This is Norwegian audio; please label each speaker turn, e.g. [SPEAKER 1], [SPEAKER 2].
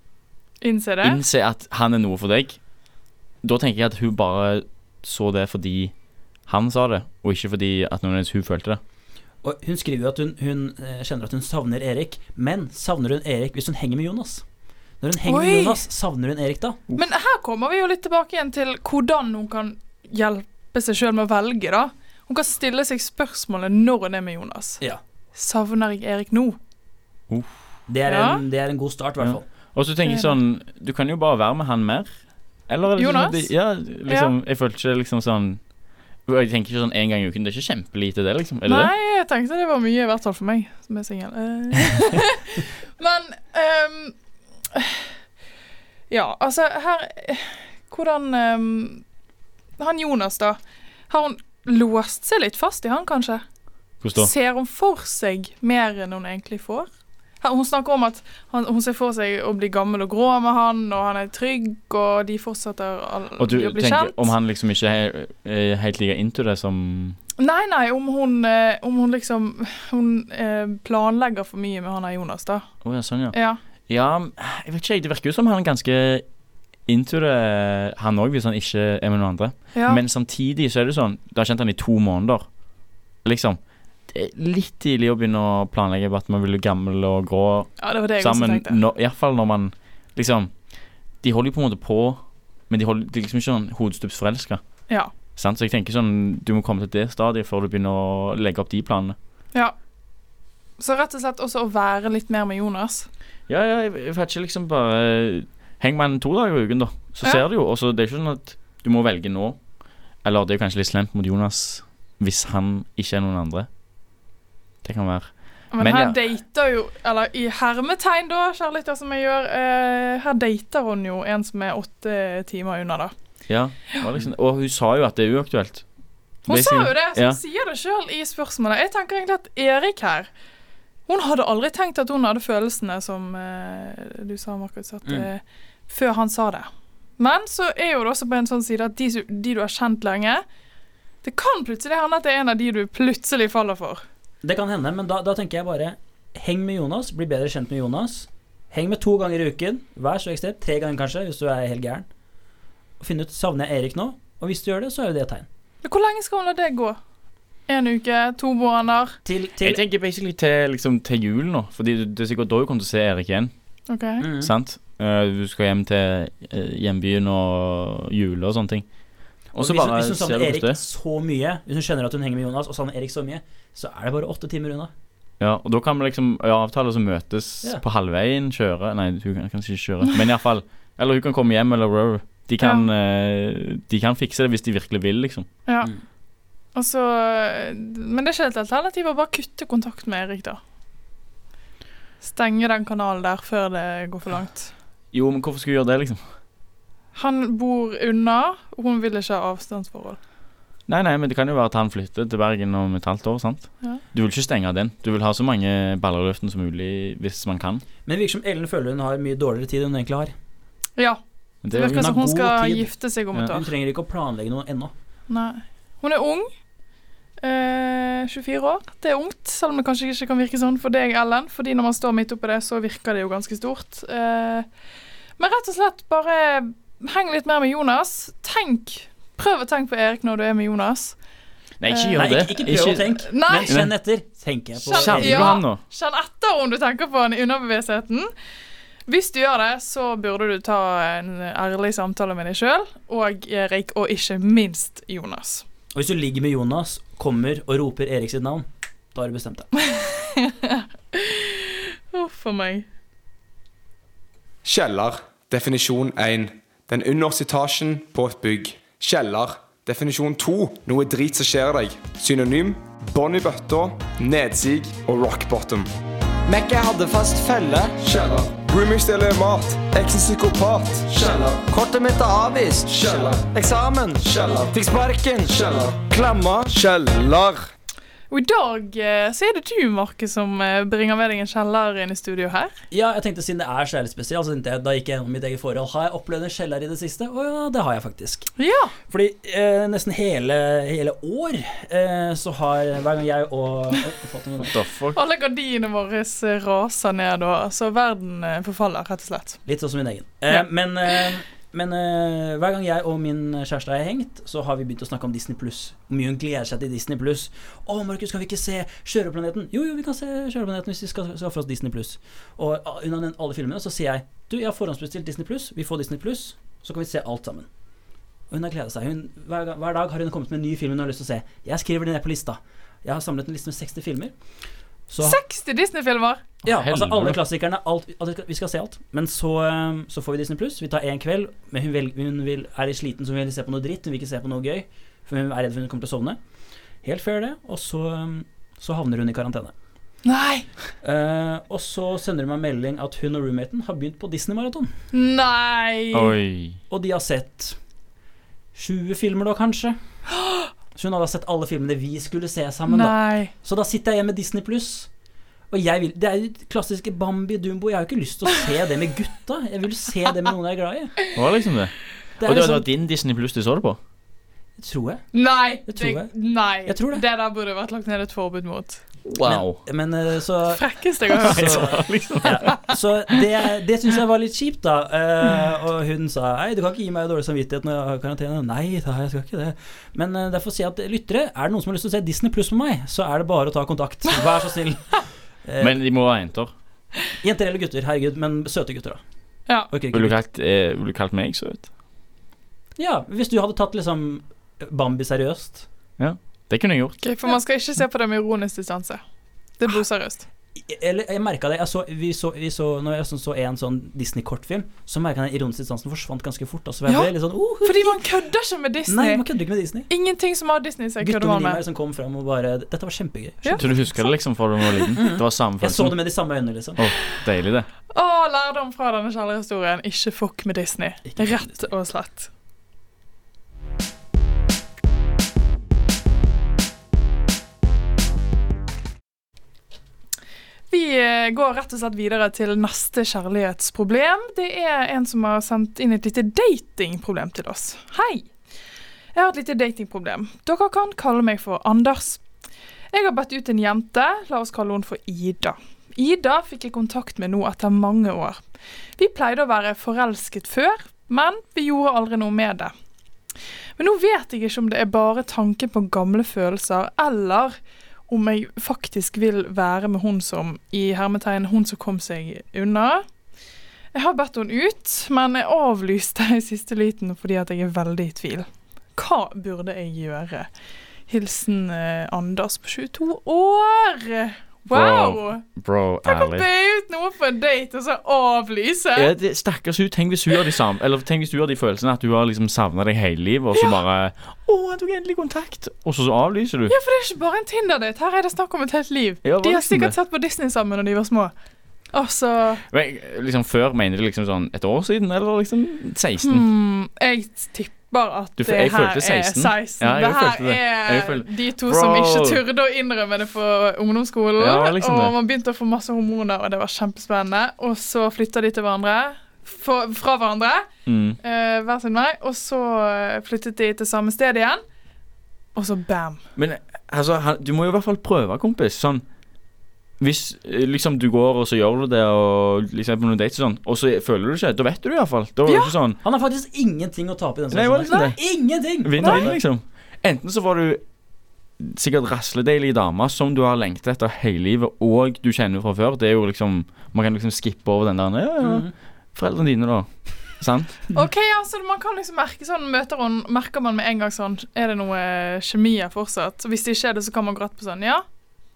[SPEAKER 1] Innse det?
[SPEAKER 2] innse at han er noe for deg, da tenker jeg at hun bare så det fordi han sa det, og ikke fordi at noen hennes hun følte det.
[SPEAKER 3] Og hun skriver jo at hun, hun eh, kjenner at hun savner Erik, men savner hun Erik hvis hun henger med Jonas? Når hun henger med
[SPEAKER 1] Oi.
[SPEAKER 3] Jonas, savner hun Erik da?
[SPEAKER 1] Men her kommer vi jo litt tilbake igjen til hvordan hun kan hjelpe seg sjøl med å velge, da. Hun kan stille seg spørsmålet når hun er med Jonas.
[SPEAKER 3] Ja.
[SPEAKER 1] Savner jeg Erik nå?
[SPEAKER 3] Det er,
[SPEAKER 1] Ja.
[SPEAKER 3] en, det er en god start, i hvert
[SPEAKER 2] Ja.
[SPEAKER 3] fall.
[SPEAKER 2] Og så tenker jeg sånn Du kan jo bare være med han mer. Eller er det
[SPEAKER 1] Jonas?
[SPEAKER 2] sånn at de- ja, liksom, Jeg følte ikke liksom sånn Jeg tenker ikke sånn én gang i uken. Det er ikke kjempelite, det, liksom. Er det det?
[SPEAKER 1] Nei, jeg tenkte det var mye, i hvert fall for meg som er singel. Eh, Men ehm, Ja, altså her eh, Hvordan ehm, Han Jonas, da. Har hun låst seg litt fast i han, kanskje?
[SPEAKER 2] Hvordan da?
[SPEAKER 1] Ser hun for seg mer enn hun egentlig får? Her- Hun snakker om at han, hun ser for seg å bli gammel og grå med han, og han er trygg, og de fortsetter å,
[SPEAKER 2] Og du
[SPEAKER 1] å bli
[SPEAKER 2] tenker
[SPEAKER 1] kjent.
[SPEAKER 2] om han liksom ikke er, er helt like into det som
[SPEAKER 1] Nei, nei, om hun, eh, om hun liksom Hun eh, planlegger for mye med han her Jonas, da.
[SPEAKER 2] Å ja, sånn, ja.
[SPEAKER 1] Ja.
[SPEAKER 2] Ja, jeg vet ikke, jeg. Det virker jo som han er ganske into det, han òg, hvis han ikke er med noen andre.
[SPEAKER 1] ja.
[SPEAKER 2] Men samtidig så er det sånn Du har kjent han i to måneder Liksom Det er litt tidlig å begynne å planlegge på At man vil bli gammel og grå
[SPEAKER 1] ja, det var det jeg
[SPEAKER 2] sammen
[SPEAKER 1] også tenkte.
[SPEAKER 2] no, I hvert fall når man liksom De holder jo på en måte på Men de, holder, de er liksom ikke sånn hodestupsforelska
[SPEAKER 1] Ja.
[SPEAKER 2] sant? Så jeg tenker sånn Du må komme til det stadiet Før du begynner å legge opp de planene
[SPEAKER 1] ja. Så rett og slett også å være litt mer med Jonas.
[SPEAKER 2] Ja, ja, jeg, jeg vet ikke liksom bare eh, Heng med en to dager i uken da Så
[SPEAKER 1] Ja.
[SPEAKER 2] ser du jo Og så det er ikke sånn at Du må velge nå Eller det er jo kanskje litt slemt mot Jonas Hvis han ikke er noen andre Det kan være
[SPEAKER 1] Men,
[SPEAKER 2] Men
[SPEAKER 1] her
[SPEAKER 2] ja.
[SPEAKER 1] dater jo Eller i hermetegn, da, kjærligheter som jeg gjør. Eh, her dater hun jo en som er åtte timer unna, da.
[SPEAKER 2] Ja, det var liksom, og hun sa jo at det er uaktuelt.
[SPEAKER 1] Hun sa
[SPEAKER 2] Basically.
[SPEAKER 1] jo det, så
[SPEAKER 2] Ja.
[SPEAKER 1] hun sier det sjøl i spørsmålet. Jeg tenker egentlig at Erik her Hun hadde aldri tenkt at hun hadde følelsene som eh, du sa, Markus, at,
[SPEAKER 3] Mm.
[SPEAKER 1] eh, før han sa det. Men så er jo det også på en sånn side at de, som- de du har kjent lenge Det kan plutselig hende at det er en av de du plutselig faller for.
[SPEAKER 3] Det kan hende, men da, da tenker jeg bare Heng med Jonas, bli bedre kjent med Jonas. Heng med to ganger i uken. Vær så ekstrem. Tre ganger kanskje, hvis du er helt gæren. Og Finn ut savner jeg Erik nå. Og hvis du gjør det, så er jo det et tegn.
[SPEAKER 1] Men Hvor lenge skal hun la det gå? En uke? To måneder?
[SPEAKER 3] Til,
[SPEAKER 2] Jeg
[SPEAKER 3] til
[SPEAKER 2] tenker basically til, liksom, til jul nå, Fordi du- det er sikkert da hun kommer til å se Erik igjen.
[SPEAKER 1] Ok.
[SPEAKER 3] Mm.
[SPEAKER 2] Sant? Eh, du skal hjem til eh, hjembyen og jule og sånne ting. Og så
[SPEAKER 3] hvis,
[SPEAKER 2] bare
[SPEAKER 3] hvis hun
[SPEAKER 2] ser
[SPEAKER 3] savner
[SPEAKER 2] du
[SPEAKER 3] Erik
[SPEAKER 2] borte.
[SPEAKER 3] så mye, hvis hun skjønner at hun henger med Jonas og savner Erik så mye, så er det bare åtte timer unna.
[SPEAKER 2] Ja, og da kan vi liksom ja, avtale å møtes
[SPEAKER 3] Ja.
[SPEAKER 2] på halvveien, kjøre Nei, hun kan kanskje ikke kjøre, men iallfall. Eller hun kan komme hjem, eller whatever. De kan, eh, de kan fikse det hvis de virkelig vil, liksom.
[SPEAKER 1] Ja.
[SPEAKER 3] Mm.
[SPEAKER 1] Og så Men det er ikke et alternativ å bare kutte kontakt med Erik, da. Stenge den kanalen der før det går for langt.
[SPEAKER 2] Jo, men hvorfor skulle hun gjøre det, liksom?
[SPEAKER 1] Han bor unna, og hun vil ikke ha avstandsforhold.
[SPEAKER 2] Nei, nei, men det kan jo være at han flytter til Bergen om et halvt år, sant?
[SPEAKER 1] Ja.
[SPEAKER 2] Du vil ikke stenge den. Du vil ha så mange baller i luften som mulig hvis man kan.
[SPEAKER 3] Men det virker som Ellen føler hun har mye dårligere tid enn hun egentlig har.
[SPEAKER 1] Ja,
[SPEAKER 2] Men
[SPEAKER 1] det
[SPEAKER 2] det er
[SPEAKER 1] virker
[SPEAKER 2] jo
[SPEAKER 3] har
[SPEAKER 1] som hun
[SPEAKER 3] god
[SPEAKER 1] skal
[SPEAKER 3] tid.
[SPEAKER 1] gifte seg om et
[SPEAKER 2] Ja.
[SPEAKER 3] Hun
[SPEAKER 1] år.
[SPEAKER 3] trenger ikke å planlegge noe ennå.
[SPEAKER 1] Nei. Hun er ung. Eh, 24 år. Det er ungt, selv om det kanskje ikke kan virke sånn for deg, Ellen. Fordi når man står midt oppi det, så virker det jo ganske stort. Eh, men rett og slett, bare heng litt mer med Jonas. Tenk. Prøv å tenke på Erik når du er med Jonas.
[SPEAKER 2] Nei, ikke
[SPEAKER 1] Eh,
[SPEAKER 2] gjør
[SPEAKER 3] Nei,
[SPEAKER 2] det.
[SPEAKER 3] ikke, ikke prøv å tenke,
[SPEAKER 1] Nei!
[SPEAKER 3] men kjenn etter. Tenker jeg på
[SPEAKER 1] Kjenn-
[SPEAKER 2] Savner
[SPEAKER 3] Erik.
[SPEAKER 1] Ja.
[SPEAKER 2] du han nå?
[SPEAKER 1] Kjenn etter om du tenker på han i underbevisstheten. Hvis du gjør det, så burde du ta en ærlig samtale med deg sjøl og Erik, og ikke minst Jonas.
[SPEAKER 3] Og hvis du ligger med Jonas, kommer og roper Erik sitt navn, da har du bestemt deg.
[SPEAKER 1] Huff a meg.
[SPEAKER 4] Kjeller. Definisjon 1. Den underste etasjen på et bygg. Kjeller. Definisjon 2. Noe drit som skjer deg. Synonym bånn i bøtta, nedsig og rock bottom.
[SPEAKER 5] Mekka hadde fast felle.
[SPEAKER 4] Kjeller. Roomies deler mat. Eksen psykopat. Kjeller.
[SPEAKER 5] Kortet mitt er avvist.
[SPEAKER 4] Kjeller.
[SPEAKER 5] Eksamen.
[SPEAKER 4] Kjeller.
[SPEAKER 5] Fikk sparken.
[SPEAKER 4] Kjeller. Klamma. Kjeller.
[SPEAKER 1] Og i dag eh, så er det du, Markus, som eh, bringer med deg en kjeller inn i studio her.
[SPEAKER 3] Ja, jeg tenkte siden det er så jævlig spesielt, så tenkte jeg, da gikk jeg gjennom mitt eget forhold. Har jeg opplevd en kjeller i det siste? Å ja, det har jeg faktisk.
[SPEAKER 1] Ja.
[SPEAKER 3] Fordi eh, nesten hele, hele år eh, så har hver gang jeg og Oi, jeg falt noe nå.
[SPEAKER 2] The fuck?
[SPEAKER 1] Alle gardinene våre eh, raser ned, og så verden eh, forfaller, rett og slett.
[SPEAKER 3] Litt sånn som min egen. Eh,
[SPEAKER 1] Ja.
[SPEAKER 3] Men, eh, men eh, hver gang jeg og min kjæreste er hengt, så har vi begynt å snakke om Disney pluss. Hvor mye hun gleder seg til Disney pluss. 'Å, Markus, kan vi ikke se Sjørøverplaneten?' Jo, jo, vi kan se Sjørøverplaneten hvis vi skal skaffe oss Disney pluss. Og ah, hun har nevnt alle filmene, så sier jeg 'Du, jeg har forhåndsbestilt Disney pluss. Vi får Disney pluss, så kan vi se alt sammen'. Og hun har gleda seg. Hun, hver, gang- hver dag har hun kommet med en ny film hun har lyst til å se. Jeg skriver det ned på lista. Jeg har samlet en liste med 60 filmer. Så
[SPEAKER 1] 60 Disney-filmer!
[SPEAKER 3] ja,
[SPEAKER 2] Helvete.
[SPEAKER 3] altså alle klassikerne. Alt, altså, vi skal se alt. Men så, eh, så får vi Disney Pluss. Vi tar én kveld. Men hun, vel, hun vil, er litt sliten, så hun vil se på noe dritt. Hun vil ikke se på noe gøy. For hun er redd for hun kommer til å sovne. Helt fair, det. Og så, eh, så havner hun i karantene.
[SPEAKER 1] Nei!
[SPEAKER 3] Eh, og så sender hun meg melding at hun og roommaten har begynt på Disney-maraton.
[SPEAKER 1] Nei!
[SPEAKER 2] Oi.
[SPEAKER 3] Og de har sett 20 filmer da, kanskje. Så hun hadde sett alle filmene vi skulle se sammen. da
[SPEAKER 1] Nei.
[SPEAKER 3] Så da sitter jeg igjen med Disney Pluss. Og jeg vil, Det er jo det klassiske Bambi Dumbo. Jeg har jo ikke lyst til å se det med gutta. Jeg vil jo se det med noen jeg er glad i.
[SPEAKER 2] Det var liksom det.
[SPEAKER 3] Det
[SPEAKER 2] og
[SPEAKER 3] er
[SPEAKER 2] det var
[SPEAKER 3] liksom,
[SPEAKER 2] din Disney Plus du så det på?
[SPEAKER 3] tror jeg.
[SPEAKER 1] Nei!
[SPEAKER 3] Jeg tror det.
[SPEAKER 1] Nei.
[SPEAKER 3] Jeg tror det.
[SPEAKER 1] det der burde vært lagt ned et forbud mot.
[SPEAKER 3] Men, men eh, så,
[SPEAKER 1] Frekkeste jeg har hørt.
[SPEAKER 2] liksom-
[SPEAKER 3] ja. så det, det syns jeg var litt kjipt, da. Eh, og hun sa Nei, du kan ikke gi meg dårlig samvittighet når jeg har karantene. Nei da, jeg skal ikke det. Men eh, derfor sier jeg at lyttere, er det noen som har lyst til å se Disney Pluss med meg, så er det bare å ta kontakt. Vær så snill. Eh,
[SPEAKER 2] Men de må ha jenter.
[SPEAKER 3] jenter eller gutter, herregud. Men søte gutter, da.
[SPEAKER 1] Ja.
[SPEAKER 3] Orker ikke
[SPEAKER 2] Ville du kalt, eh, vil du kalt meg søt?
[SPEAKER 3] Ja, hvis du hadde tatt liksom Bambi seriøst
[SPEAKER 2] Det kunne jeg gjort.
[SPEAKER 1] Ok, for man skal ikke se på det med ironisk distanse. Det er blodseriøst.
[SPEAKER 3] I- Eller jeg merka det jeg så, vi så, vi så, Når jeg sånn så en sånn Disney-kortfilm, så merka jeg den ironiske distansen forsvant ganske fort. Altså, jeg
[SPEAKER 1] Ja,
[SPEAKER 3] ble litt sånn oh,
[SPEAKER 1] Fordi man kødder ikke med
[SPEAKER 3] Nei,
[SPEAKER 1] Disney.
[SPEAKER 3] man kødder ikke med Disney.
[SPEAKER 1] Ingenting som har Disney i seg, kødder man
[SPEAKER 3] Guttungen i
[SPEAKER 1] med.
[SPEAKER 3] meg som kom fram og bare Dette var kjempegøy.
[SPEAKER 1] Ja.
[SPEAKER 2] Så du husker det liksom fra da du var liten? Det var samme
[SPEAKER 3] Jeg så
[SPEAKER 2] følelsen.
[SPEAKER 3] det med de samme øynene, liksom.
[SPEAKER 2] Deilig, det.
[SPEAKER 1] Å, lærdom fra denne kjærlighetshistorien. Ikke fuck med Disney.
[SPEAKER 3] Ikke fuck med
[SPEAKER 1] Rett og slett. eh, går rett og slett videre til neste kjærlighetsproblem. Det er en som har sendt inn et lite datingproblem til oss. Hei. Jeg har et lite datingproblem. Dere kan kalle meg for Anders. Jeg har bedt ut en jente. La oss kalle henne for Ida. Ida fikk jeg kontakt med nå etter mange år. Vi pleide å være forelsket før, men vi gjorde aldri noe med det. Men nå vet jeg ikke om det er bare tanken på gamle følelser, eller om jeg faktisk vil være med hun som i hermetegn, hun som kom seg unna. Jeg har bedt henne ut, men jeg avlyste i siste liten fordi at jeg er veldig i tvil. Hva burde jeg gjøre? Hilsen eh, Anders på 22 år. Wow!
[SPEAKER 2] Wow. Bro,
[SPEAKER 1] Tenk å be
[SPEAKER 2] ærlig.
[SPEAKER 1] ut noe på en date og så avlyse.
[SPEAKER 2] Ja, det- Stakkars hun. Tenk hvis hun har de samme Eller tenk hvis hun har de følelsene at du har liksom savna deg hele livet, og så bare 'Å, han tok endelig kontakt', og så, så avlyser du.
[SPEAKER 1] Ja, for det er ikke bare en Tinder-date. Her er det snakk om et helt liv.
[SPEAKER 2] Ja, hva
[SPEAKER 1] de har
[SPEAKER 2] liksom det?
[SPEAKER 1] sikkert sett på Disney sammen når de var små. Altså
[SPEAKER 2] Men, liksom Før mener du liksom sånn et år siden, eller liksom 16?
[SPEAKER 1] hmm, Jeg tipper at
[SPEAKER 2] Du, for
[SPEAKER 1] det
[SPEAKER 2] jeg
[SPEAKER 1] her
[SPEAKER 2] følte 16.
[SPEAKER 1] er 16.
[SPEAKER 2] Ja, jeg
[SPEAKER 1] det her
[SPEAKER 2] følte det. Jeg
[SPEAKER 1] er
[SPEAKER 2] følte-
[SPEAKER 1] de to
[SPEAKER 2] Bro.
[SPEAKER 1] som ikke turde å innrømme det på ungdomsskolen.
[SPEAKER 2] Ja, liksom det.
[SPEAKER 1] og man begynte å få masse hormoner, og det var kjempespennende. Og så flytta de til hverandre. For, fra hverandre.
[SPEAKER 2] Mm.
[SPEAKER 1] eh, hver sin vei. Og så eh, flyttet de til samme sted igjen. Og så bam.
[SPEAKER 2] Men altså, han, du må jo i hvert fall prøve, kompis. Sånn Hvis eh, liksom du går og så gjør du det, og liksom er på noen dates og sånn, og så føler du ikke, da vet du det iallfall. Da er det
[SPEAKER 1] Ja.
[SPEAKER 2] ikke sånn
[SPEAKER 3] Han har faktisk ingenting å tape i den
[SPEAKER 2] Nei, hva er det som
[SPEAKER 3] situasjonen. Ingenting!
[SPEAKER 2] Vinn-vinn, liksom. Enten så får du sikkert rasledeilige damer som du har lengtet etter hele livet, og du kjenner fra før. Det er jo liksom Man kan liksom skippe over den der ja, ja,
[SPEAKER 3] Mhm.
[SPEAKER 2] Foreldrene dine, da. Sant?
[SPEAKER 1] Ok, ja, så Man kan liksom merke sånn, møter hun, merker man med en gang sånn Er det noe kjemi her fortsatt? Hvis det ikke er det, så kan man gå rett på sånn Ja,